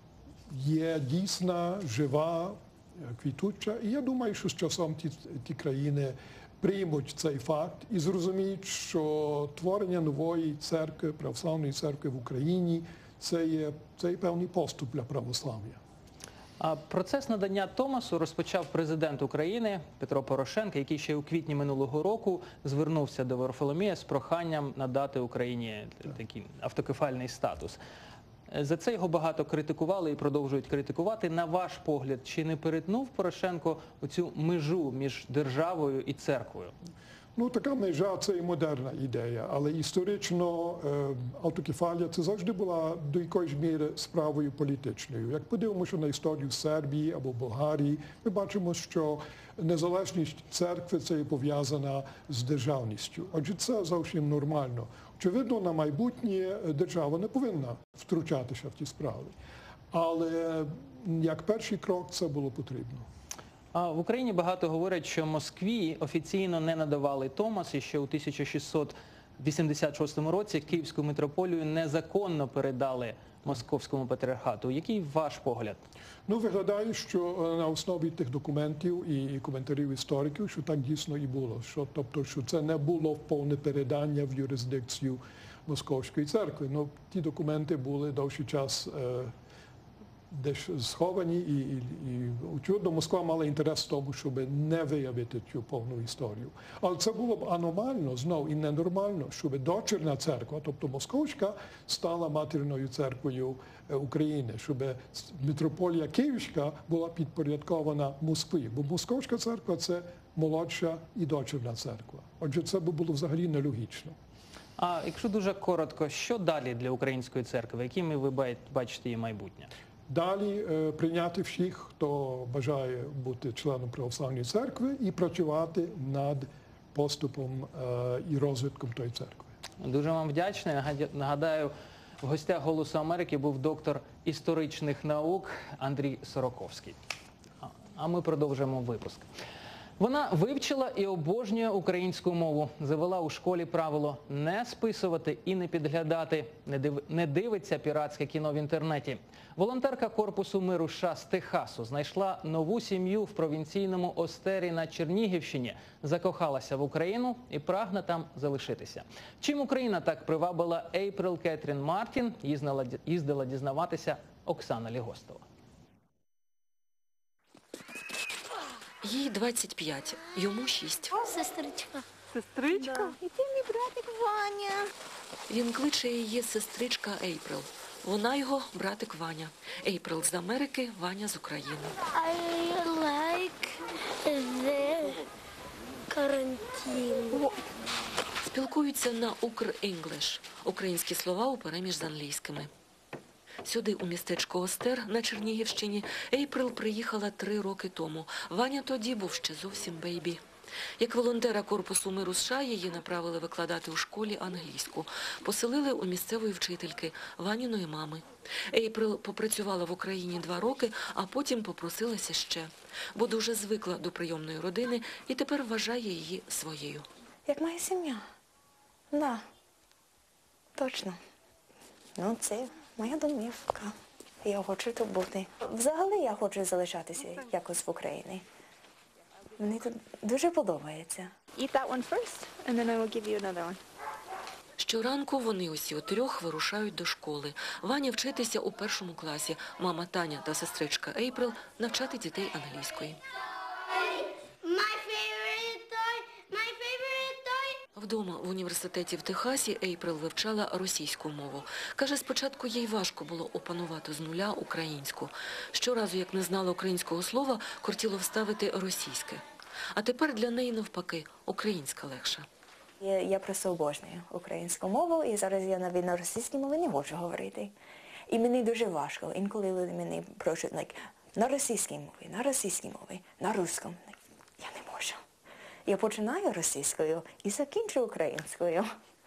є дійсна, жива, квітуча. І я думаю, що з часом ті, ті країни приймуть цей факт і зрозуміють, що творення нової церкви, православної церкви в Україні це є, це є певний поступ для православ'я. Процес надання Томасу розпочав президент України Петро Порошенко, який ще у квітні минулого року звернувся до Варфоломія з проханням надати Україні такий автокефальний статус. За це його багато критикували і продовжують критикувати. На ваш погляд, чи не перетнув Порошенко оцю межу між державою і церквою? Ну, така межа це і модерна ідея, але історично е, автокефалія це завжди була до якоїсь міри справою політичною. Як подивимося на історію Сербії або Болгарії, ми бачимо, що незалежність церкви це є пов'язана з державністю. Отже, це зовсім нормально. Очевидно, на майбутнє держава не повинна втручатися в ті справи. Але як перший крок це було потрібно. В Україні багато говорять, що Москві офіційно не надавали Томас і ще у 1686 році Київську митрополію незаконно передали московському патріархату. Який ваш погляд? Ну, виглядає, що е, на основі тих документів і коментарів істориків, що так дійсно і було. Що, тобто, що це не було повне передання в юрисдикцію Московської церкви. Ну, ті документи були довший час е, десь сховані, і, і, і очевидно, Москва мала інтерес в тому, щоб не виявити цю повну історію. Але це було б аномально знов і ненормально, щоб дочірна церква, тобто Московська, стала материною церквою е, України, щоб митрополія Київська була підпорядкована Москві. Бо Московська церква це молодша і дочірна церква. Отже, це би було взагалі нелогічно. А якщо дуже коротко, що далі для української церкви? Якими ви бачите її майбутнє? Далі е, прийняти всіх, хто бажає бути членом православної церкви, і працювати над поступом е, і розвитком тої церкви. Дуже вам вдячний. Нагадаю, В гостях Голосу Америки був доктор історичних наук Андрій Сороковський. А ми продовжуємо випуск. Вона вивчила і обожнює українську мову. Завела у школі правило не списувати і не підглядати, не, див... не дивиться піратське кіно в інтернеті. Волонтерка корпусу миру США з Техасу знайшла нову сім'ю в провінційному Остері на Чернігівщині, закохалася в Україну і прагне там залишитися. Чим Україна так привабила Ейприл Кетрін Мартін, їздила, дізнаватися Оксана Лігостова. Їй 25, йому 6. Сестричка. Сестричка? Да. І ти мій братик Ваня. Він кличе її сестричка Ейприл. Вона його братик Ваня. Ейприл з Америки, Ваня з України. I like the карантин. Спілкуються на Укр-Інглиш. Українські слова у переміж з англійськими. Сюди, у містечко Остер на Чернігівщині, Ейприл приїхала три роки тому. Ваня тоді був ще зовсім бейбі. Як волонтера Корпусу миру США її направили викладати у школі англійську. Поселили у місцевої вчительки Ваніної мами. Ейприл попрацювала в Україні два роки, а потім попросилася ще, бо дуже звикла до прийомної родини і тепер вважає її своєю. Як моя сім'я. Да. Точно. Ну, це моя домівка. Я хочу тут бути. Взагалі я хочу залишатися якось в Україні. Мені тут дуже подобається. Eat that one first, and then I will give you another one. Щоранку вони усі у трьох вирушають до школи. Ваня вчитися у першому класі. Мама Таня та сестричка Ейприл навчати дітей англійської. Вдома в університеті в Техасі Ейприл вивчала російську мову. Каже, спочатку їй важко було опанувати з нуля українську. Щоразу, як не знала українського слова, кортіло вставити російське. А тепер для неї навпаки українська легша. Я, просто обожнюю українську мову, і зараз я навіть на російській мові не можу говорити. І мені дуже важко. Інколи люди мені просять на російській мові, на російській мові, на русскому. Like, я не можу. Я починаю російською і закінчу українською.